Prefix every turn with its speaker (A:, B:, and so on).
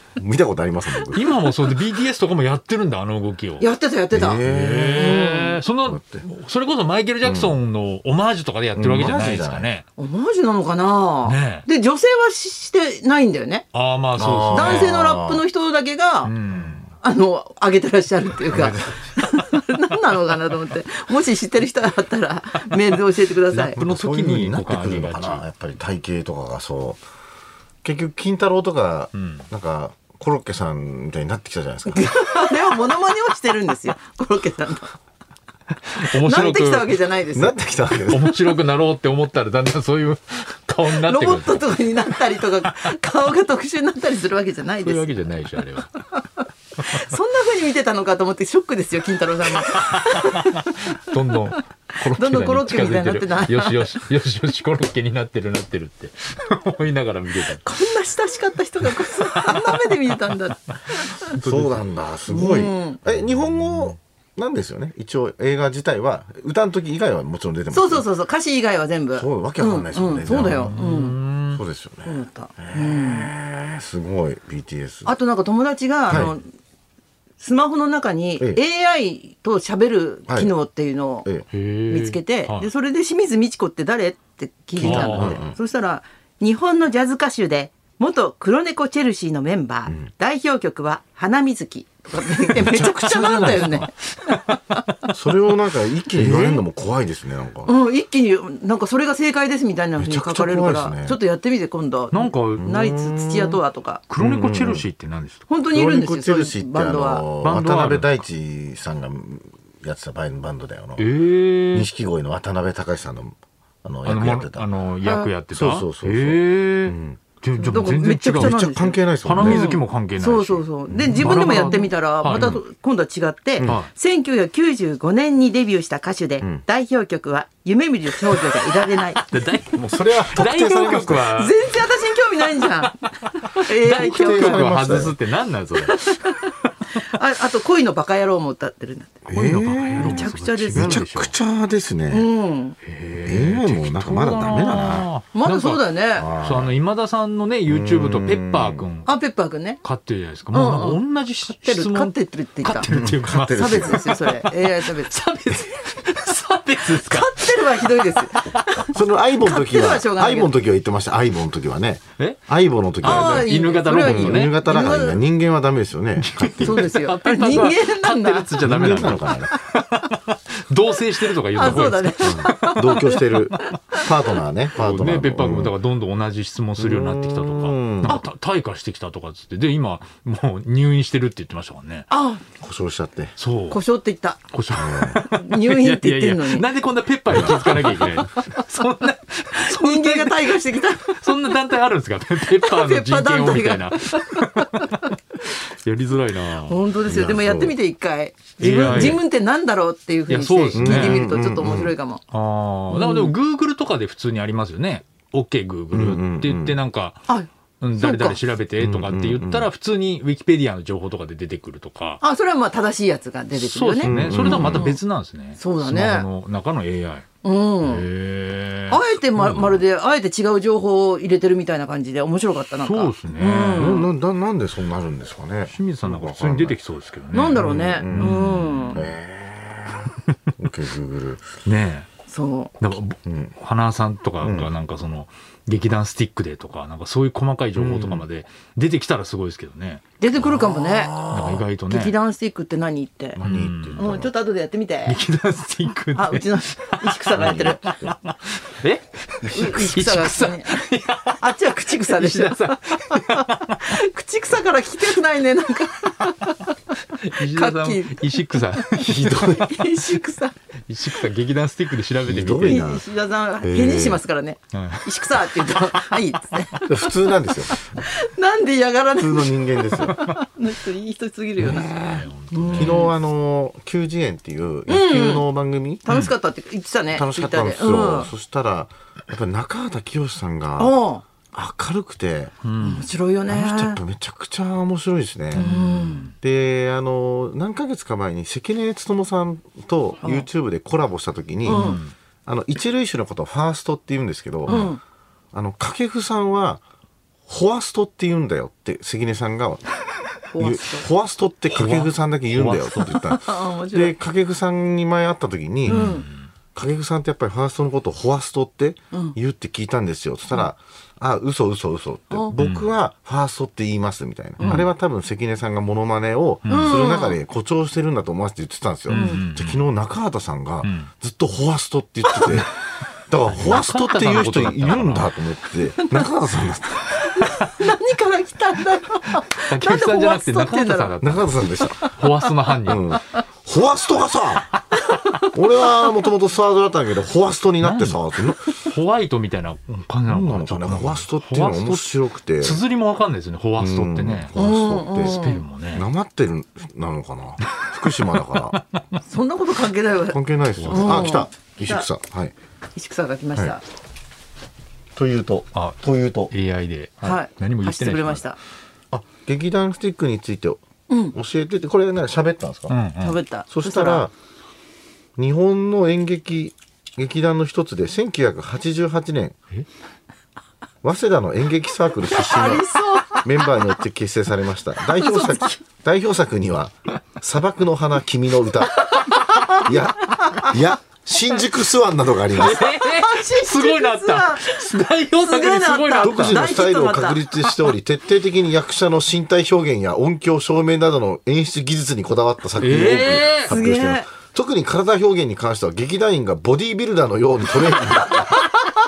A: 見たことあります僕。
B: 今もそうで BTS とかもやってるんだ、あの動きを。
C: やってたやってた。
B: へ
A: え
B: ーその、それこそマイケル・ジャクソンのオマージュとかでやってるわけじゃないですかね。
C: オマージュなのかな、
B: ねえ
C: で、女性はししてないんだよね。
B: ああ、まあそうです
C: 男
B: ね。
C: 性のラップの人だけが、あの、上げてらっしゃるっていうか、 何なのかなと思って、もし知ってる人だったら、メールで教えてくださ
B: ラ
C: い
B: ッ。プの
A: そう
B: 時
A: いう風
B: に
A: になってくるのかなやっぱり体型とかがそう結局金太郎とか、なんかコロッケさんみたいになってきたじゃないですか
C: あれはモノマネをしてるんですよ、コロッケさんの。
B: 面
C: な
B: 白
C: んてきたわけ
B: く、
C: じゃないです
A: な
C: よ
A: っ。てきたわけです
B: 面白くなろうって思ったらだんだんそういう顔になっ
C: ロ
B: てく
C: ボ
B: る
C: ッ。トとかになったりと か、顔が特殊になったりするわけじゃない
B: そ
C: で
B: うい
C: す
B: う
C: よ
B: わけじゃないでしょ、あれは。
C: そんな風に見てたのかと思ってショックですよ、金太郎さんも。
B: どんどん。
C: どんどんコロッケみたいになって
B: る
C: ない
B: よしよし、よしよし、コロッケになってるなってるって思いながら見てた。
C: こんな親しかった人がこそあんな目で見えたんだ。
A: そうなんだすごい、え日本語なんですよね一応映画自体は歌の時以外はもちろん出てます
C: そうそう
A: う
C: そうそう歌詞以外は全部。
A: そうわけわかんないですもんね
C: ううそうだよ。うん。
A: そうですよ
C: そうだ
A: ね
C: った
A: えーすごい BTS
C: あとなんか友達があ
A: は
C: の
A: い
C: スマホの中に
A: え
C: AI と喋る機能っていうのを
A: ええ
C: 見
B: 見
C: つけて、でそれで清水美智子って誰って聞いたので、
B: あ
C: そしたら日本のジャズ歌手で元黒猫チェルシーのメンバー、代表曲は花水木とか ってめちゃくちゃなんだよね。
A: それをなんか一気に言われるのも怖いですねなんか、
C: うん、一気になんかそれが正解ですみたいなふうに書かれるか
A: めちゃくちゃ
C: ら
A: 怖いですね
C: ちょっとやってみて今度
B: なんか
C: ナイツ土屋とはとか
B: 黒猫チェルシーって何ですか
C: 本当にいるんですよ
A: チェルシ
C: そう
A: ー
C: い
A: っ
C: うバ
A: てあ
C: ンドは
A: の
B: バンドは
A: 渡辺大地さんがやってたバンドだよな
B: えー
A: 錦鯉の渡辺隆さんのあの
B: あの
A: 役やってた
B: あの役やってた。
A: そうそうそうそう
B: ええじゃじゃ
C: だから
B: 全然違
C: めちゃくちゃな。
B: う
A: めっちゃ関係ないですもん
B: 花
A: ね
B: 水木も関係ないし。
C: そうそうそうで自分でもやってみたら
B: バ
C: ま
B: ラバラ
C: た
B: はい
C: 今度は違って
B: は
C: 1995年にデビューした歌手で
A: ん
C: 代表曲は「夢見る少女がいられない」
B: で代
A: もう それは特
B: 代
A: 定され
B: 表
A: ます
B: 曲
C: 全
A: ね
B: は
C: 然私に興味ないんじゃん AI
B: 代表
C: 曲
B: 曲を外すって何なんそれ。
C: ああと恋のバカ野郎も歌ってるんだって。
B: 恋のバカ野郎
C: めちゃくちゃです
A: め
C: よ
A: ちゃくちゃです
C: う
A: ね。
C: ん。
A: ええもうなんかまだダメだな。
C: まだそうだよ
B: よ。
C: ね。
B: そう、あの、今田さんのね、YouTube とペッパーくん、
C: あ、ペッパーくんね。
B: 飼ってるじゃないですか。もうなんか同じ
C: 飼って
B: 質
C: る、
B: 問。
C: 飼ってるって言っ
B: 飼
C: た
B: って。るっていうか、まあ
C: 差別ですよ、それ。AI 差別。
B: 差別、差別です
C: 飼
B: か
C: ってるはひどいです。
A: そのアイボの時
C: 勝
A: は
C: 手にはしょうが、な
A: ア
C: い
A: イ
C: けど
A: ボの時は言ってました。アイボの時はね。
B: え
A: アイボの時は
C: あー
A: ね。
C: いい
B: 犬型ロボット
C: そ
A: 夕
B: ね。
A: 方だから
C: 犬型
A: 今人間はダメですよね。
C: そうです よ。あ
B: ペ
C: れ
B: ッパ
C: 人
B: ーが
C: 間なん
B: 飼ってる
C: だ
B: っ。つっちゃダメ
A: 人
B: な
A: 間なの
B: の。
A: かな。
B: 同棲してるとか言う
C: あ、
B: とこ
C: そうだ
B: です
C: ね。
A: 同居してるパートナーね。パート
B: ね、
A: ナーの。
B: ペッパー君だ
A: う
B: からどんどん同じ質問するようになってきたとか、
A: うん
B: なんかた退化してきたとかっつって、で、今、もう入院してるって言ってましたからね。
C: あ、
A: ん故障しちゃって。
B: そう。
C: 故障って言った。
B: 故障。
C: 入院って言ってんの
B: いやいやいや
C: に。
B: なんでこんなペッパーに気づかなきゃいけないのそんな、そん
C: 人
B: な
C: 間が退化してき た。
B: そんな団体あるんですかペッパーの人権をみたいな。やりづらいな
C: 本当ですよ。でもやってみて一回。
B: そう
C: 自
B: いやいや
C: 分、自分ってなんだろうっていうふうにして
B: いやそうです
C: 聞
B: ね
C: いてみるとちょっと面白いかも。
B: ああ。でも、でも、Google とかで普通にありますよね。OK、Google って言ってなんか、
C: あ、
B: うん
C: そう
B: 誰
C: か
B: 々調べてとかって言ったら、普通に Wikipedia の情報とかで出てくるとか。
C: あ、それはまあ正しいやつが出てくる
B: そう
C: よ
B: です
C: ね。
B: ね。それとはまた別なんですね。
C: そうだね
B: スマホの中の AI。へ
C: うん。
B: え。
C: あえてままるで、あえて違う情報を入れてるみたいな感じで面白かった、なんか。
B: そうですね。
A: なななんでそうなるんですかね。
B: 清水さんなんか普通に出てきそうですけどね。
C: なんだろうね。うん。
A: OK、Google。
B: ねえ。
C: そう。
B: だからぼ花輪さんとかがなんかその、劇団スティックでとか、なんかそういう細かい情報とかまで出てきたらすごいですけどね。
C: 出てくるかもね。
B: なんか意外とね。
C: 劇団スティックって何って。
A: 何言ってん
C: もうちょっと後でやってみて。
B: 劇団スティック
C: あ、う
B: で。
C: ちの市草がやってる。
B: え
C: う市草が。あっちは口草でし
B: 石
C: ょ
B: 田。さ
C: 口草から聞きたくないね、なんか。
B: ん、石田さん
C: カッ、
B: 石草、
A: ひどい。
C: 石草。
B: 石草劇団スティックで調べて
A: ひど
B: み
A: い
B: て。
A: な
C: 石田さんは返事しますからね。
B: うん
C: 石草って言うと、はい、っつって
A: 普通なんですよ。
C: なんで嫌がらない
A: 普通の人間です よ。
C: あの人いい人すぎるよな。
A: 昨日あの球次元っていう野球の番組、
C: 楽しかったって言ってたね。
A: 楽しかったんですよ、
C: Twitter うん
A: そしたらやっぱり中畑清さんが
C: おう
A: 明るくて、
C: 面白いよね。
A: あの人やっぱめちゃくちゃ面白いですね、であの何ヶ月か前に関根勤さんと YouTube でコラボした時に、あの一塁手のことをファーストって言うんですけど、
C: ん
A: あの掛布さんはホワストって言うんだよって関根さんが
C: ホワス
A: ホワストって掛布さんだけ言うんだよって言ったんです
C: ト。ああ、面白い。
A: で掛布さんに前会った時に、掛布さんってやっぱりファーストのことをフォワストって言うって聞いたんですよ、そしたら「あ嘘嘘嘘って、僕はファーストって言います」みたいな、あれは多分関根さんがモノマネをする中で誇張してるんだと思わせて言ってたんですよ、で昨日中畑さんがずっと「フォワスト」って言って て。だから、フォワストっていう人いるんだと思って、中畑さんだった。
C: 何から来たんだろう。
B: 竹内さんじゃなくて中畑さんだ
C: ろ
B: っ
A: 中畑さんでした。
B: た。ホワスの犯
A: う
B: 人。
A: んホワストがさ、俺はもともとサードだったんだけど、ホワストになってさ、ってな
B: ホワイトみたいな感じな
A: なん
B: のかな
A: なの
B: ちょ
A: か
B: っ
A: ね、
B: と。
A: ホワストっていうのが面白くて。
B: 綴りもわかんないですよね、ホワストってね。
A: うんホワス
B: ス
A: トっ
B: ペルもね
A: て。。なまってる、なのかな福島だから。
C: う。そんなこと関係ないわ。
A: 関係ないですよね。
C: ん
A: あ、来た。石草。はい。
C: 石草が来ました。
A: というと、
B: あ
A: というと。
B: AI で。
C: はい。
B: 何も言って
C: 走
B: ない
C: くれました。
A: あ、劇団スティックについて教えてって、これなんか喋ったんです
B: うんう
A: か
B: ん。
C: 食べた。
A: そしたら、日本の演劇、劇団の一つで、1988年
B: え、
A: 早稲田の演劇サークル出
C: そしたら。
A: 身
C: あ
A: の
C: りそう。
A: メンバーによって結成されました。代表作、代表作には、砂漠の花君の歌。いや、いや、新宿スワンなどがあります。
B: すごいなあった。代表作にすごいなあっ
C: す
B: た
C: ごいなあっ
A: 独自のスタイルを確立しており、徹底的に役者の身体表現や音響照明などの演出技術にこだわった作品を多く
B: えー
A: 発表しています。
C: すげえ
A: 特に体表現に関しては劇団員がボディービルダーのようにトレーニング。